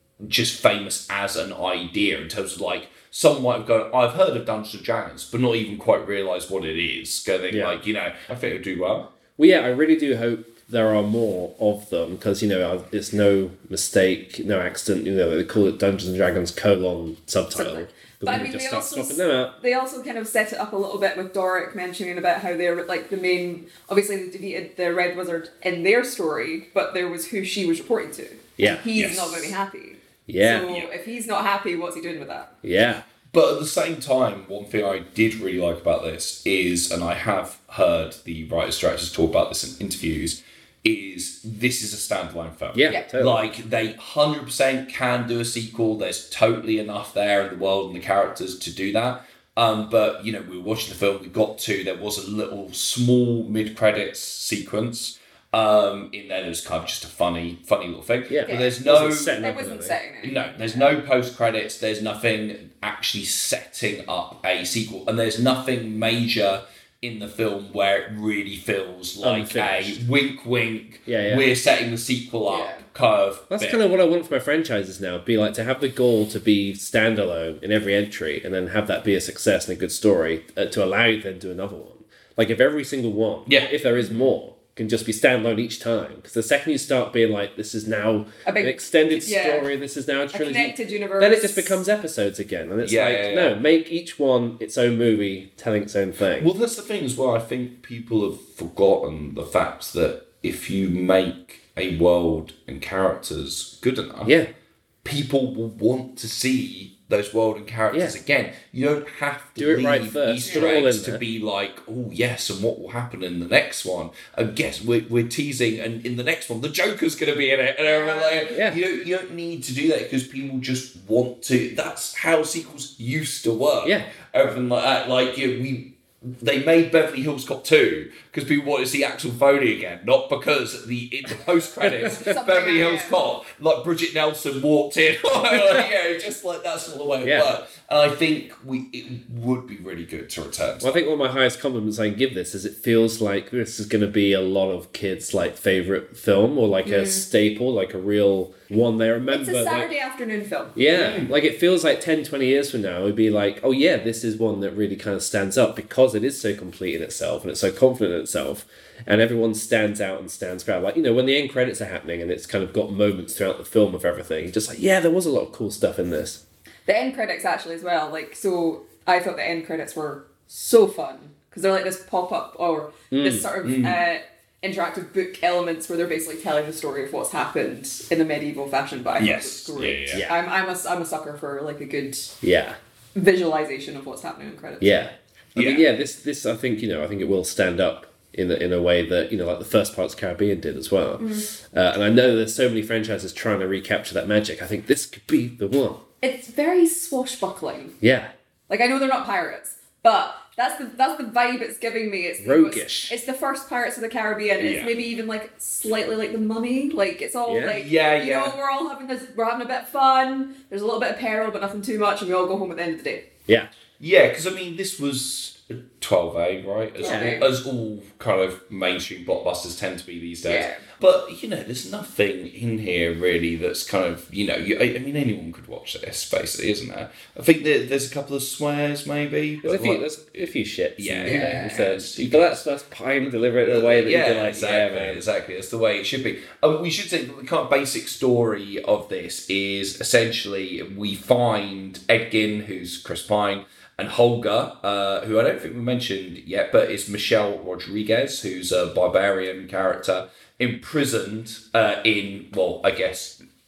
just famous as an idea in terms of like someone might have gone, I've heard of Dungeons and Dragons, but not even quite realise what it is. Going Yeah. like you know, I think it'll do well. Well, yeah, I really do hope there are more of them because you know it's no mistake, no accident. You know they call it Dungeons and Dragons colon subtitle. But I mean, just they also swapping they also kind of set it up a little bit with Doric mentioning about how they're like the main. Obviously, they defeated the Red Wizard in their story, but there was who she was reporting to. Yeah. he's Yes. not going to be happy. Yeah. So if he's not happy, what's he doing with that? Yeah. But at the same time, one thing I did really like about this is, and I have heard the writers directors talk about this in interviews, is this is a standalone film. Yeah, Yeah. totally. Like they hundred percent can do a sequel. There's totally enough there in the world and the characters to do that. Um, but you know, we were watching the film. We got to there was a little small mid credits sequence. Um, in there, was kind of just a funny, funny little thing. Yeah. But there's It no. wasn't setting It wasn't setting it. No, there's no post credits. There's nothing actually setting up a sequel, and there's nothing major in the film where it really feels like Unfinished. a wink, wink. Yeah, yeah. We're setting the sequel up Yeah. kind of. That's bit. kind of what I want for my franchises now. Be like to have the goal to be standalone in every entry, and then have that be a success and a good story uh, to allow you to then do another one. Like if every single one, Yeah. if there is more, can just be standalone each time. Because the second you start being like, this is now A big- an extended yeah. story, this is now a A trilogy, connected universe. then it just becomes episodes again, and it's Yeah, like yeah, yeah. no, make each one its own movie, telling its own thing. Well, that's the thing as well. I think people have forgotten the fact that if you make a world and characters good enough, yeah, people will want to see those world and characters Yeah. again. You don't have to Do it leave right first, Easter eggs to be like, oh yes, and what will happen in the next one? And guess we're, we're teasing, and in the next one, the Joker's going to be in it. And everything like, Yeah. you don't you don't need to do that because people just want to. That's how sequels used to work. Yeah. everything like that. Like you know, we. They made Beverly Hills Cop 2 because people wanted to see Axel Foley again, not because the in the post credits Beverly Hills. Cop like Bridget Nelson walked in. yeah, just like that's not the way it Yeah. worked. And I think we it would be really good to return. To Well, I think one of my highest compliments I can give this is it feels like this is going to be a lot of kids' like favorite film or like a hmm. staple, like a real one they remember. It's a like- Saturday afternoon film. yeah, hmm. like it feels like 10, 20 years from now, it would be like, oh yeah, this is one that really kind of stands up because it is so complete in itself and it's so confident in itself, and everyone stands out and stands proud. Like you know, when the end credits are happening and it's kind of got moments throughout the film of everything, just like, yeah, there was a lot of cool stuff in this. The end credits actually as well. Like so, I thought the end credits were so fun because they're like this pop up or Mm, this sort of uh, interactive book elements where they're basically telling the story of what's happened in a medieval fashion. But I Yes. it was great. Yeah, yeah. I'm I'm a I'm a sucker for like a good Yeah. visualization of what's happening in credits. Yeah. I mean, Yeah. yeah, this this I think you know I think it will stand up in a, in a way that you know like the first Pirates of Caribbean did as well. Uh, and I know there's so many franchises trying to recapture that magic. I think this could be the one. It's very swashbuckling. Yeah, Like I know they're not pirates, but that's the that's the vibe it's giving me. It's Roguish. It's, the first Pirates of the Caribbean. It's Yeah. maybe even like slightly like the Mummy. Like it's all Yeah. like Yeah, you yeah. know we're all having this. We're having a bit of fun. There's a little bit of peril, but nothing too much, and we all go home at the end of the day. yeah, Yeah, because I mean, this was 12A, right? As, Yeah. all, as all kind of mainstream blockbusters tend to be these days. Yeah. But, you know, there's nothing in here really that's kind of, you know, you, I, I mean, anyone could watch this, basically, isn't there? I think there, there's a couple of swears, maybe. there's a few like- there's a few shits. Yeah, and yeah. things that- but that's that's Pine deliver it in a way that yeah, you can like exactly, yeah man. exactly. That's the way it should be. Um, we should say that the kind of basic story of this is essentially we find Edgin, who's Chris Pine, and Holga, uh, who I don't think we mentioned yet, but is Michelle Rodriguez, who's a barbarian character imprisoned uh, in, well, I guess,